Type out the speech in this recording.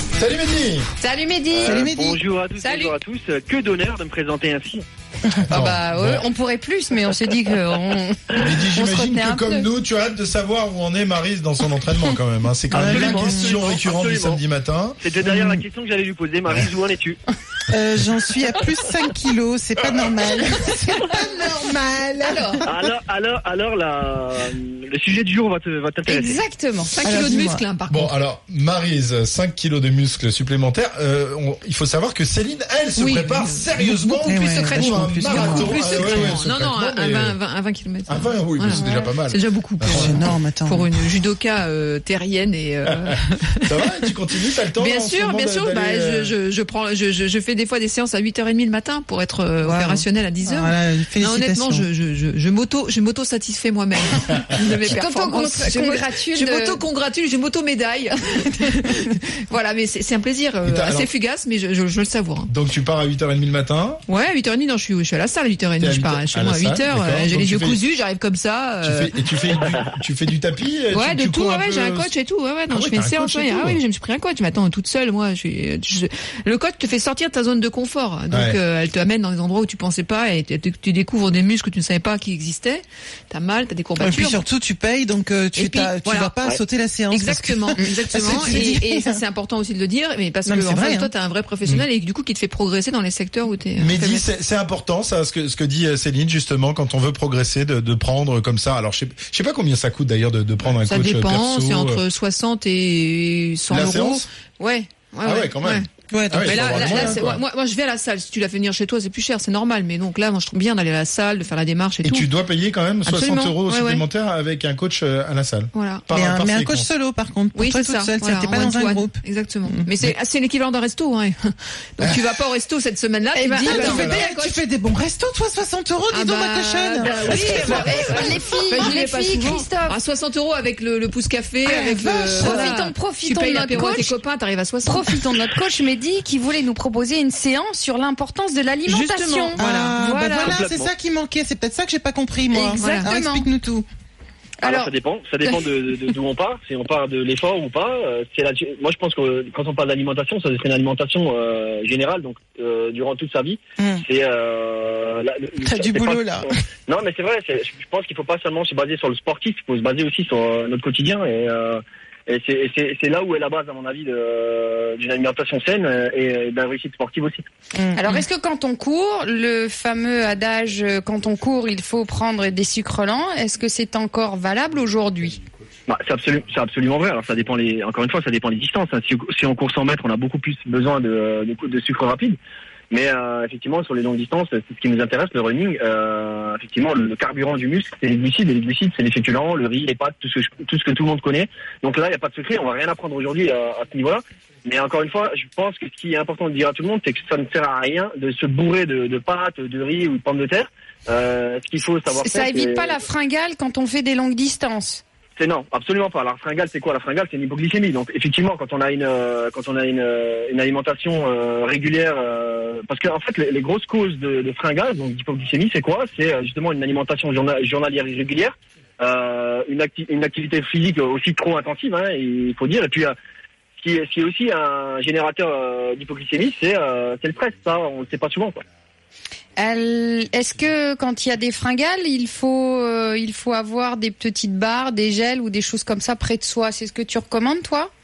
Salut Mehdi Salut Mehdi Salut Mehdi Bonjour à tous, Salut. bonjour à tous. Euh, Que d'honneur de me présenter ainsi. Ah Non, bah ouais, on pourrait plus, mais on s'est dit que on... Mehdi, j'imagine que comme peu. nous, tu as hâte de savoir où en est Marise dans son entraînement quand même. hein. C'est quand même la question absolument, récurrente du samedi matin. C'était d'ailleurs la question que j'allais lui poser. Marie, où en es-tu? Euh, J'en suis à plus 5 kilos, c'est pas normal. C'est pas normal. Alors, Alors, alors, alors la, le sujet du jour va te- va t'intéresser. exactement, 5 Alors, kilos de muscles hein, par Bon, contre. alors, Marise, 5 kilos de muscles supplémentaires. Euh, on- il faut savoir que Céline, elle, se Oui, prépare sérieusement Beaucoup plus pour secrètement, un plus secrètement. Ah, ouais, non, non, à, mais- 20, 20, à 20 km. À 20, oui, c'est déjà pas mal. C'est déjà beaucoup pour, C'est énorme, attends. pour une judoka euh, terrienne et euh, Ça va Tu continues T'as le temps bien sûr, bien sûr. Bah, je, je, je prends, je, je, je fais des fois des séances à 8h30 le matin pour être euh, Wow. opérationnel à 10h. Voilà, Non, honnêtement, je, je, je, je m'auto, je m'auto satisfais moi-même de mes Tu performances. Je Je m'auto congratule, je m'auto médaille. voilà, mais c'est un plaisir euh, assez alors- fugace, mais je, je, je le savoure. hein. Donc tu pars à 8h30 le matin. Ouais, 8h30, non, je suis, je suis à la salle à 8h30. T'es à Je 8h pars chez à moi à salle, 8h. d'accord. J'ai les yeux fais- cousus, j'arrive comme ça. Tu euh, fais, et tu fais, du, tu fais du tapis euh, Ouais, de tout, ouais, j'ai un coach et tout, ouais, ouais, non, Ah je fais une séance, ah oui, je me suis pris un coach, mais attends, toute seule, moi, je suis, je- le coach te fait sortir de ta zone de confort, donc Ouais. euh, elle te amène dans des endroits où tu pensais pas et tu, tu découvres des muscles que tu ne savais pas qui existaient, t'as mal, t'as des Et puis courbatures. surtout, tu payes, donc euh, tu, puis, t'as- tu voilà. vas pas Ouais. sauter la séance. que- Exactement, exactement. Et, et ça c'est important aussi de le dire, mais parce Non, que mais en fait, vrai, toi hein. t'es un vrai professionnel et du coup qui te fait progresser dans les secteurs où t'es. Mais t'es- dis, c'est important ça, ce que ce que dit euh, Céline justement quand on veut progresser, de, de prendre comme ça. Alors je sais, je sais pas combien ça coûte d'ailleurs de, de prendre un ça coach euh, dépend, perso. c'est euh, entre 60 et 100 la euros. séance? Ouais. Ouais, Ah ouais, quand même. Ouais, Ah Mais là, là, là, c'est- moi, moi, je vais à la salle. Si tu la fais venir chez toi, c'est plus cher, c'est normal. Mais donc là, moi, je trouve bien d'aller à la salle, de faire la démarche et, Et tout. tu dois payer quand même 60 Absolument. euros Ouais, ouais. supplémentaires avec un coach euh, à la salle. Voilà. Par, mais un, par mais un séquence. coach solo, par contre. Pour Oui, toi c'est toute ça. seule, Voilà, t'es pas dans un groupe. Exactement. Mm. Mais c'est, c'est l'équivalent d'un resto, hein. Donc tu vas pas au resto cette semaine-là, Eh tu dis, attends, bah, tu, fais des, tu fais des bons restos, toi, 60 euros, dis Ah donc, bah, ma cochonne. bah oui, les filles, les filles. Christophe. À 60 euros avec le, pouce café, Ah, avec. Profitons, Tu profitons payes de notre coach. copains, t'arrives à 60. Profitons de notre coach Mehdi qui voulait nous proposer une séance sur l'importance de l'alimentation. Voilà. Ah, bah Voilà. voilà, c'est ça qui manquait. C'est peut-être ça que j'ai pas compris, moi. Exactement. Explique-nous tout. Alors, Alors- ça dépend, ça dépend de de- d'où on part. Si on part de l'effort ou pas, euh, c'est la. Moi, je pense que quand on parle d'alimentation, ça serait une alimentation euh, générale, donc euh, durant toute sa vie. Hum. C'est. Euh, T'as c'est du pas- boulot, là. Non, mais c'est vrai. Je pense qu'il faut pas seulement se baser sur le sportif, il faut se baser aussi sur euh, notre quotidien et. Euh, et c'est- là où est la base, à mon avis, d'une alimentation saine euh, et de la réussite sportive aussi. Alors, est-ce que quand on court, le fameux adage euh, quand on court, il faut prendre des sucres lents, est-ce que c'est encore valable aujourd'hui? Bah, c'est absolu- c'est absolument vrai. Alors ça dépend les, encore une fois, ça dépend des distances. hein. Si, si on court 100 mètres, on a beaucoup plus besoin de, de, de sucre rapide. Mais euh, effectivement, sur les longues distances, c'est ce qui nous intéresse, le running. Euh, effectivement, le, carburant du muscle, c'est les glucides. Et les glucides, c'est les féculents, le riz, les pâtes, tout ce, que- tout ce que tout le monde connaît. Donc là, il n'y a pas de secret. On va rien apprendre aujourd'hui à, à ce niveau-là. Mais encore une fois, je pense que ce qui est important de dire à tout le monde, c'est que ça ne sert à rien de se bourrer de, de pâtes, de riz ou de pommes de terre. Euh, ce qu'il faut savoir Ça évite pas la fringale quand on fait des longues distances. C'est non, absolument pas. La fringale, c'est quoi La fringale, c'est une hypoglycémie. Donc effectivement, quand on a une euh, quand on a une, euh, une alimentation euh, régulière, euh, parce que en fait, les, grosses causes de, de fringale, donc d'hypoglycémie, c'est quoi C'est euh, justement une alimentation journa- journalière irrégulière, euh, une, une activité physique aussi trop intensive, hein, il faut dire. Et puis, ce, qui est, aussi un générateur d'hypoglycémie, c'est c'est le stress. Ça, on le sait pas souvent. Quoi. Est-ce que quand il y a des fringales, il faut euh, il faut avoir des petites barres, des gels ou des choses comme ça près de soi? C'est ce que tu recommandes toi?